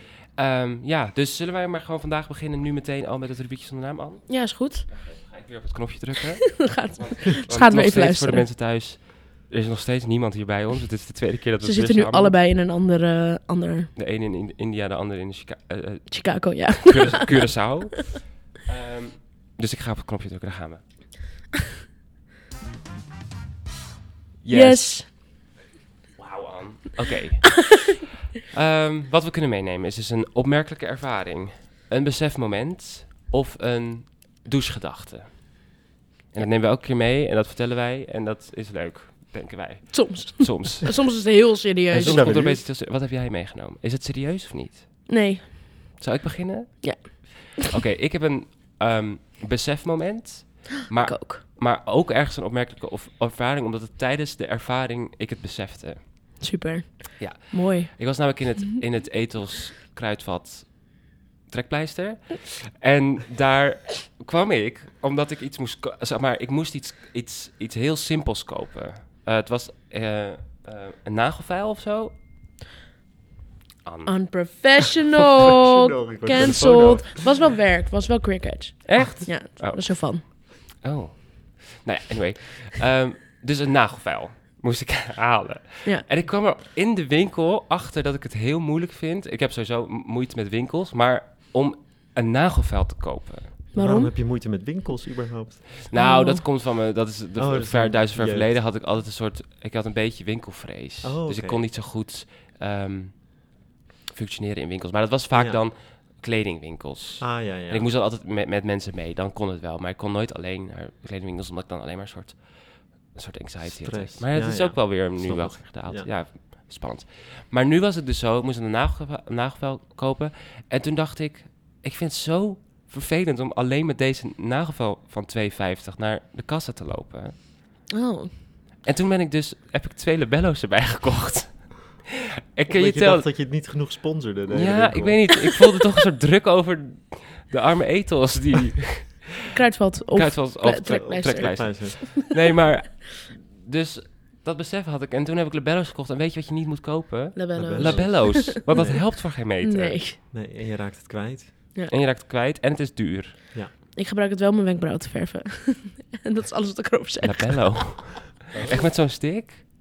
Ehm, ja, dus zullen wij maar gewoon vandaag beginnen, nu meteen al met het rubriekje zonder naam aan? Ja, is goed. Ga ik weer op het knopje drukken. Dat gaat. Want gaat weer nog even steeds voor luisteren. de mensen thuis, er is nog steeds niemand hier bij ons. Het is de tweede keer dat Ze we het zitten nu weer samen- allebei in een andere, ander De ene in Ind- India, de andere in Chica eh, eh, Chicago, ja. Cura- Curaçao. Ehm, dus ik ga op het knopje drukken, daar gaan we. Yes. Wauw, Ann. Oké. Ehm, wat we kunnen meenemen is dus een opmerkelijke ervaring, een besefmoment of een douchegedachte. En dat nemen we elke keer mee en dat vertellen wij en dat is leuk, denken wij. Soms. Soms. En Soms is het heel En serieus. soms ben komt er benieuwd. opeens iets tussen. Wat heb jij meegenomen? Is het serieus of niet? Nee. Zou ik beginnen? Ja. Oké, ik heb een ehm, besefmoment, Ik maar, ook. maar ook ergens een opmerkelijke of, ervaring, omdat het tijdens de ervaring ik het besefte. Super. Ja. Mooi. Ik was namelijk in het, Mhm. in het Ethos Kruidvat trekpleister. En daar kwam ik, omdat ik iets moest... ko- Zeg maar, ik moest iets, iets, iets heel simpels kopen. Eh, het was eh, eh, een nagelfijl of zo. An. Unprofessional. oh, Ik word telefoon Cancelled. Was wel werk. Was wel cricket. Echt? Ja, dat was zo van. Oh. Nou ja, anyway. Ehm, dus een nagelfijl moest ik halen. Ja. En ik kwam er in de winkel achter dat ik het heel moeilijk vind. Ik heb sowieso m- moeite met winkels, maar om een nagelfijl te kopen. Waarom? heb je moeite met winkels überhaupt? Nou, Oh. dat komt van me. Dat is de Oh, dat is ver, een duizend ver jeugd. verleden had ik altijd een soort. Ik had een beetje winkelvrees. Oh, Dus ik oké. kon niet zo goed ehm, functioneren in winkels. Maar dat was vaak Ja. dan kledingwinkels. Ah, ja, ja. En ik moest dan altijd met, met mensen mee, dan kon het wel. Maar ik kon nooit alleen naar kledingwinkels, omdat ik dan alleen maar een soort, een soort anxiety had. Stress, Maar het ja, is ja. ook wel weer nu Snap wel het, gedaald. Ja. ja. spannend. Maar nu was het dus zo, ik moest een nagel- nagelvel kopen. En toen dacht ik, ik vind het zo vervelend om alleen met deze nagelvel van 2,50 naar de kassa te lopen. Oh. En toen ben ik dus, heb ik twee labello's erbij gekocht. En kun Omdat je je tellen? dacht dat je het niet genoeg sponsorde. de hele Ja, winkel. ik weet niet. Ik voelde toch een soort druk over de arme etels die Kruidvat. Of... Kruidvat of Trek- trek- Eh, trekpleister. trekpleister. Trekpleister. Nee, maar... Dus dat besef had ik. En toen heb ik labello's gekocht. En weet je wat je niet moet kopen? Labello's. Labello's. Labello's. Want dat Nee. helpt voor geen meter. Nee. Nee, en je raakt het kwijt. En je raakt het kwijt. En het is duur. Ik gebruik het wel om mijn wenkbrauw te verven. en dat is alles wat ik erover zeg. Labello. Echt met zo'n stick?